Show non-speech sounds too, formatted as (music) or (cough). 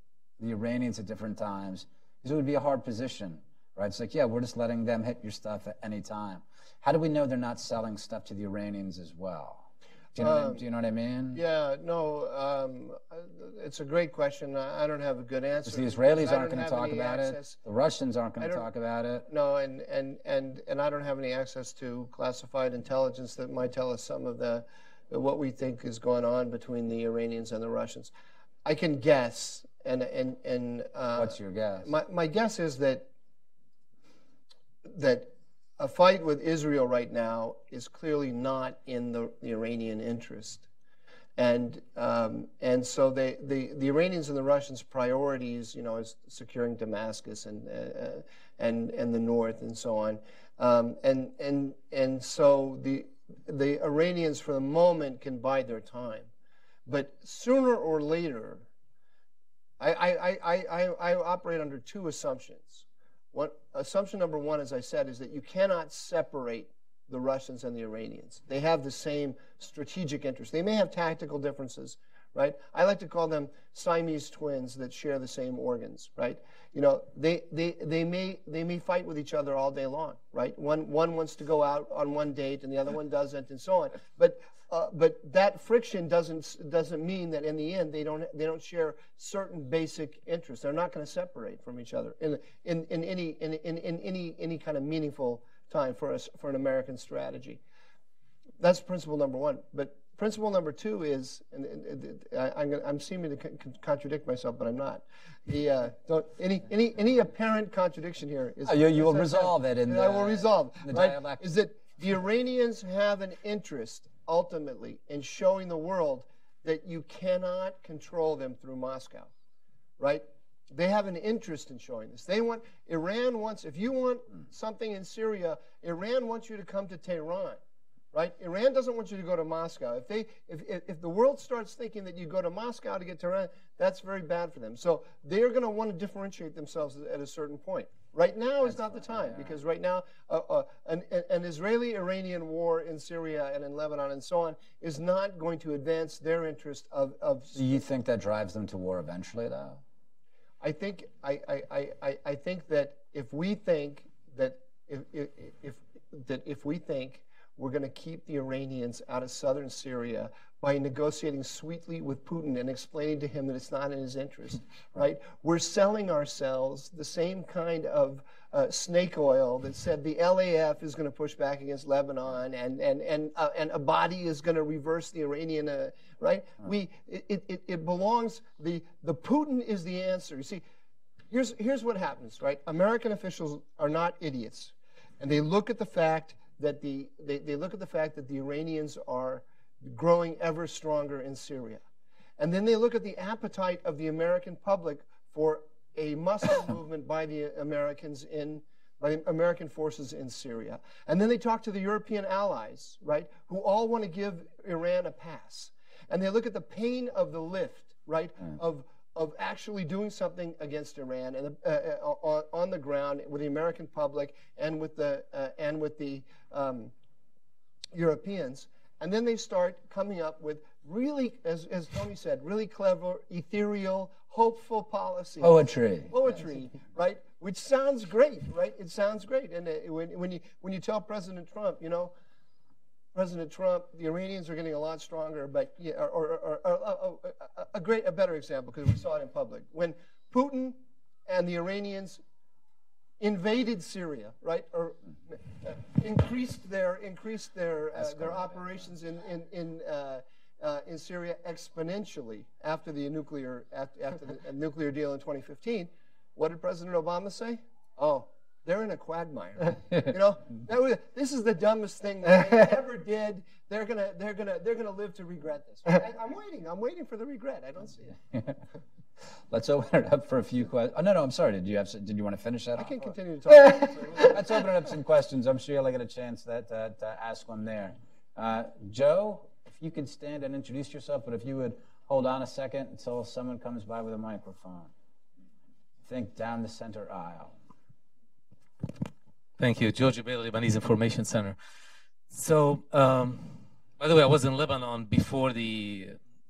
the Iranians at different times? Because it would be a hard position, right? It's like, yeah, we're just letting them hit your stuff at any time. How do we know they're not selling stuff to the Iranians as well? Do you know, what, I, do you know what I mean? Yeah, no, um, it's a great question. I I don't have a good answer. Because the Israelis aren't going to talk about access- it. The Russians aren't going to talk about it. No, and, and, and, and I don't have any access to classified intelligence that might tell us some of the, what we think is going on between the Iranians and the Russians. I can guess, and, and, and, uh, What's your guess? my, my guess is that that a fight with Israel right now is clearly not in the, the Iranian interest. And, um, and so they, the, the Iranians and the Russians' priorities, you know, is securing Damascus and, uh, and, and the north and so on. Um, and, and, and so the, the Iranians, for the moment, can bide their time. But sooner or later, I, I, I, I, I operate under two assumptions. One, assumption number one, as I said, is that you cannot separate the Russians and the Iranians. They have the same strategic interests. They may have tactical differences, right? I like to call them Siamese twins that share the same organs, right? You know, they, they, they, may, they may fight with each other all day long, right? One, one wants to go out on one date and the other one doesn't and so on. But, uh, but that friction doesn't, doesn't mean that in the end they don't, they don't share certain basic interests. They're not going to separate from each other in, in, in, any, in, in, in any, any kind of meaningful time for us, for an American strategy. That's principle number one. But principle number two is, and, and, and I, am gonna, I'm seeming to con- con- contradict myself, but I'm not. The uh, don't, any any any apparent contradiction here is. Oh, you- you will resolve it in I will resolve. the right? dialect. Is that the Iranians have an interest ultimately in showing the world that you cannot control them through Moscow, right? They have an interest in showing this. They want Iran wants if you want something in Syria, Iran wants you to come to Tehran, right? Iran doesn't want you to go to Moscow. If they if, if, if the world starts thinking that you go to Moscow to get Tehran, that's very bad for them. So they're going to want to differentiate themselves at a certain point. Right now is not the time because right now uh, uh, an, an Israeli-Iranian war in Syria and in Lebanon and so on is not going to advance their interest of, of Do you think that drives them to war eventually, though? I think I, I, I- I, I think that if we think that if, if, if that if we think we're going to keep the Iranians out of southern Syria by negotiating sweetly with Putin and explaining to him that it's not in his interest, (laughs) right? We're selling ourselves the same kind of uh, snake oil that said the LAF is going to push back against Lebanon and and and uh, and Abadi is going to reverse the Iranian, uh, right? We it, it, it belongs the the Putin is the answer. You see, here's here's what happens, right? American officials are not idiots, and they look at the fact that the they, they look at the fact that the Iranians are growing ever stronger in Syria, and then they look at the appetite of the American public for a muscle (coughs) movement by the Americans in by the American forces in Syria. And then they talk to the European allies, right, who all want to give Iran a pass. And they look at the pain of the lift, right, mm. of of actually doing something against Iran and uh, uh, on, on the ground with the American public and with the uh, and with the um, Europeans. And then they start coming up with really, as, as Tony said, really clever, ethereal, hopeful policy. Poetry. poetry, right? Which sounds great, right? It sounds great. And uh, when, when you when you tell President Trump, you know, President Trump, the Iranians are getting a lot stronger, but yeah, or, or, or, or a, a great, a better example because we saw it in public when Putin and the Iranians invaded Syria, right, or uh, increased their increased their uh, their operations in in in, uh, uh in Syria exponentially after the nuclear after, after the (laughs) nuclear deal in 2015. What did President Obama say? Oh, they're in a quagmire. (laughs) you know, was, this is the dumbest thing that they (laughs) ever did. They're gonna, they're gonna, they're gonna live to regret this. I, am waiting. I'm waiting for the regret. I don't see it. (laughs) Let's open it up for a few questions. Oh no, no, I'm sorry. Did you have? Did you want to finish that? I can continue to talk. Let's open it up some questions. I'm sure you'll get a chance that, uh, to ask one there. Uh, Joe, if you could stand and introduce yourself, but if you would hold on a second until someone comes by with a microphone. Think down the center aisle. Thank you, Joe Gebeily, Lebanese Information Center. So, um, by the way, I was in Lebanon before the